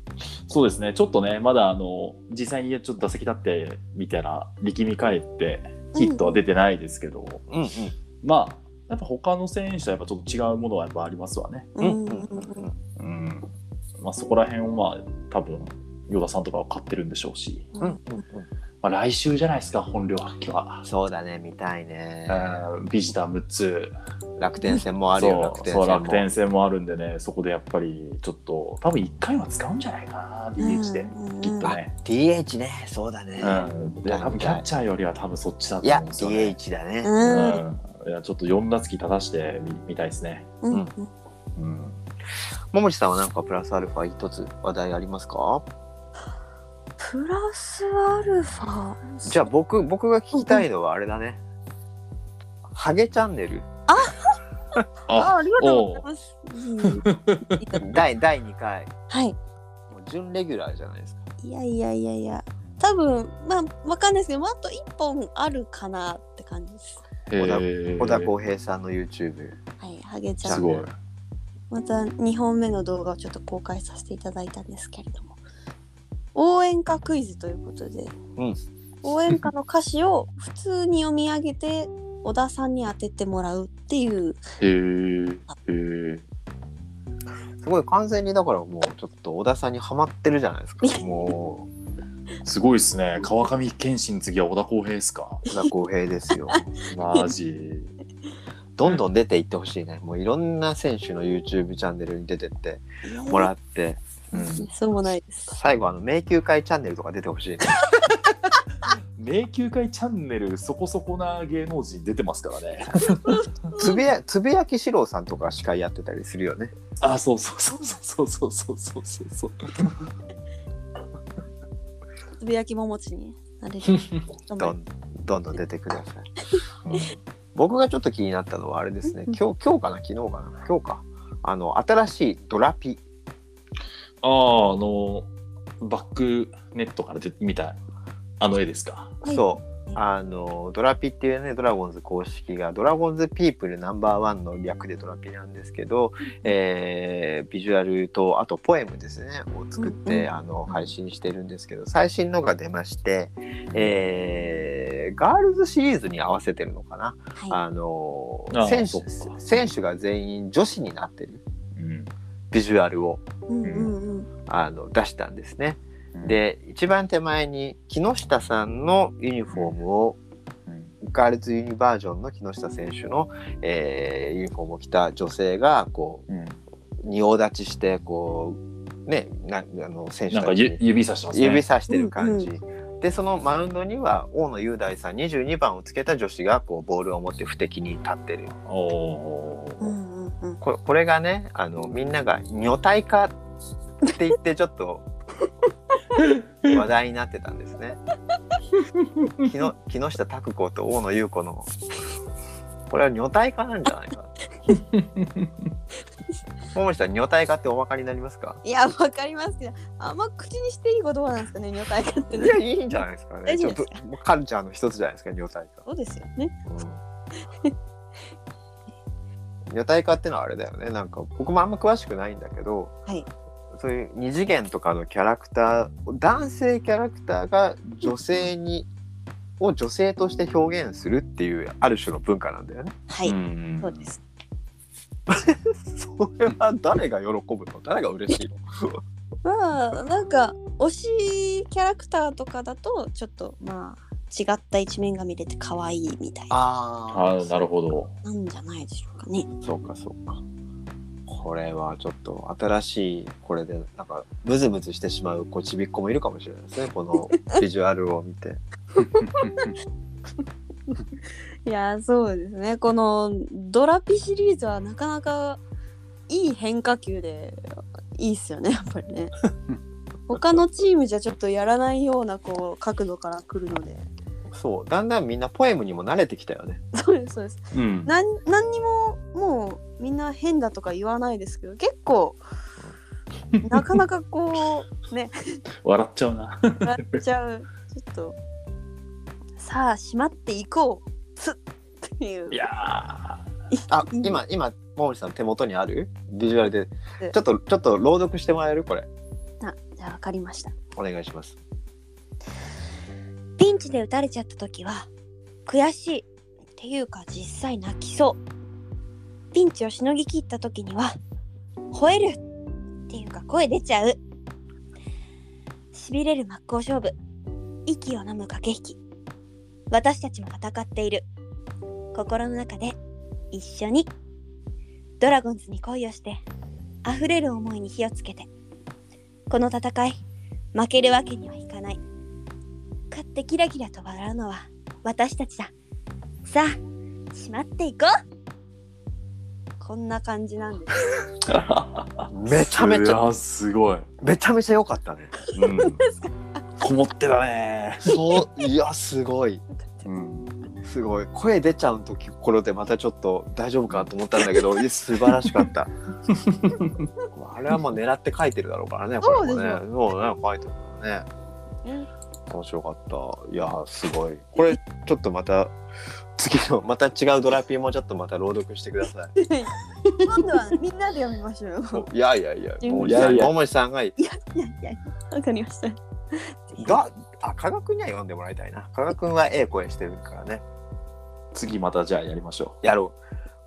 そうですねちょっとねまだあの実際にちょっと打席立ってみたら力み返ってヒットは出てないですけど、うんうん。まあやっぱ他の選手とはやっぱちょっと違うものはやっぱありますわね。うんうんうんまあ、そこら辺をまあ多分与田さんとかは買ってるんでしょうし、うんうんまあ、来週じゃないですか本領発揮は、そうだね、見たいね。うんビジター6つ楽天戦もあるよ、そ楽う天そう戦楽も。天戦もあるんでねそこでやっぱりちょっと多分1回は使うんじゃないかな DH で、きっとね、 DH ね、そうだね。うん、で多分キャッチャーよりは多分そっちだいと思や、うんですよね DH だね。ううんんいやちょっと4打席立たしてみみたいですね、うんうんうん、桃地さんはなんかプラスアルファ一つ話題ありますかプラスアルファじゃあ僕、僕が聞きたいのはあれだね。ハゲチャンネ ルあ、ありがとうございます。うん第第2回はい。もう準レギュラーじゃないですかいやいやいやいや。多分まあわかんないですけど、あと一本あるかなって感じです。へ田ー小田浩平さんの YouTube はい、ハゲちゃすん。ごい。また2本目の動画をちょっと公開させていただいたんですけれども応援歌クイズということで、うん応援歌の歌詞を普通に読み上げて小田さんに当ててもらうっていうへえ。へえ。すごい完全にだからもうちょっと小田さんにはまってるじゃないですかもすごいですね。川上健信次は小田浩平ですか。う小田浩平ですよマジ。どんどん出ていってほしいねもういろんな選手の YouTube チャンネルに出てってもらって、うん、そうもないです。最後あの迷宮会チャンネルとか出てほしいね迷宮会チャンネルそこそこな芸能人出てますからね。つぶやつぶやきしろうさんとか司会やってたりするよね あ、そうそうそうそうそうそうそうそうそう。つぶやきももちになれる頑張どりんどんどん出てください僕がちょっと気になったのはあれですね今日今日かな昨日かな今日かあの新しいドラピああ、あのバックネットから出てみたいあの絵ですか。はいそうあのドラピっていうねドラゴンズ公式がドラゴンズピープルナンバーワンの略でドラピなんですけど、えービジュアルとあとポエムですねを作っうんて、あの配信してるんですけど最新のが出まして、えーガールズシリーズに合わせてるのかな、はいあのあー選そ手っか選手が全員女子になってるうん。ビジュアルをうんうんうんあの出したんですね。で一番手前に木下さんのユニフォームをうん、ガールズユニバージョンの木下選手の、えーユニフォームを着た女性がこうんう仁王立ちしてこうねなあの選手なんたかちゆに指さしてますね。指さしてる感じ、でそのマウンドには大野雄大さん22番をつけた女子がこうボールを持って不敵に立ってるおおうー。んうんうんこれこれがねあのみんなが女体化って言ってちょっ と話題になってたんですね。木の木下拓子と大野優子のこれは女体化なんじゃないか。桃地さん女体化ってお分かりになりますかいやわかりますけどあんま口にしていい言葉なんですかね女体化っていねやいいんじゃないですかね。大ち丈ょ夫っでとすカルチャーの一つじゃないですか女体化。そうですよね うん女体化ってのはあれだよねなんか僕もあんま詳しくないんだけど、はいそういう二次元とかのキャラクター男性キャラクターが女性にを女性として表現するっていうある種の文化なんだよね。 はい、んそうですそれは誰が喜ぶの誰が嬉しいのまあなんか推しキャラクターとかだとちょっとまあ違った一面が見れて可愛いみたいなあああ、なるほど。なんじゃないでしょうかね。あそうかそうか。これはちょっと新しいこれでなんかムズムズしてしまうこうちびっ子もいるかもしれないですねこ のビジュアルを見て。いやそうですねこのドラピシリーズはなかなかいい変化球でいいっすよねやっぱり ね。他のチームじゃちょっとやらないようなこう角度から来るのでそうだんだんみんなポエムにも慣れてきたよね。そうですそうですうん。なん何にももうみんな変だとか言わないですけど結構なかなかこうね笑っちゃうな。 なっちゃう。ちょっと。さあ、閉まっていこう。つっていう。いやあ今今桃地さん手元にあるビジュアルでえちょっとちょっと朗読してもらえるこれなじゃあ、わかりました。お願いします。ピンチで打たれちゃった時は、悔しい。っていうか、実際泣きそう。ピンチをしのぎきった時には、吠える。っていうか、声出ちゃう。しびれる真っ向勝負。息を飲む駆け引き。私たちも戦っている。心の中で一緒にドラゴンズに恋をして溢れる思いに火をつけてこの戦い負けるわけにはいかない勝ってキラキラと笑うのは私たちださあしまっていこうこんな感じなんですー。めちゃめちいゃやすごい。めちゃめちゃ良かったね。 うん。こもってたね。そういやすごい。うん。すごい声出ちゃうときころでまたちょっと大丈夫かと思ったんだけどいや素晴らしかったあれはもう狙って書いてるだろうからねこれもねそうね書いてるからね面白かったいやーすごいこれちょっとまた次のまた違うドラピーもちょっとまた朗読してください今度はみんなで読みましょうよ。おいやいやいや準桃備いやいや地さんがいやいや、わかりました。があ加賀君には読んでもらいたいな加賀君はええ声してるからね次またじゃあやりましょやろ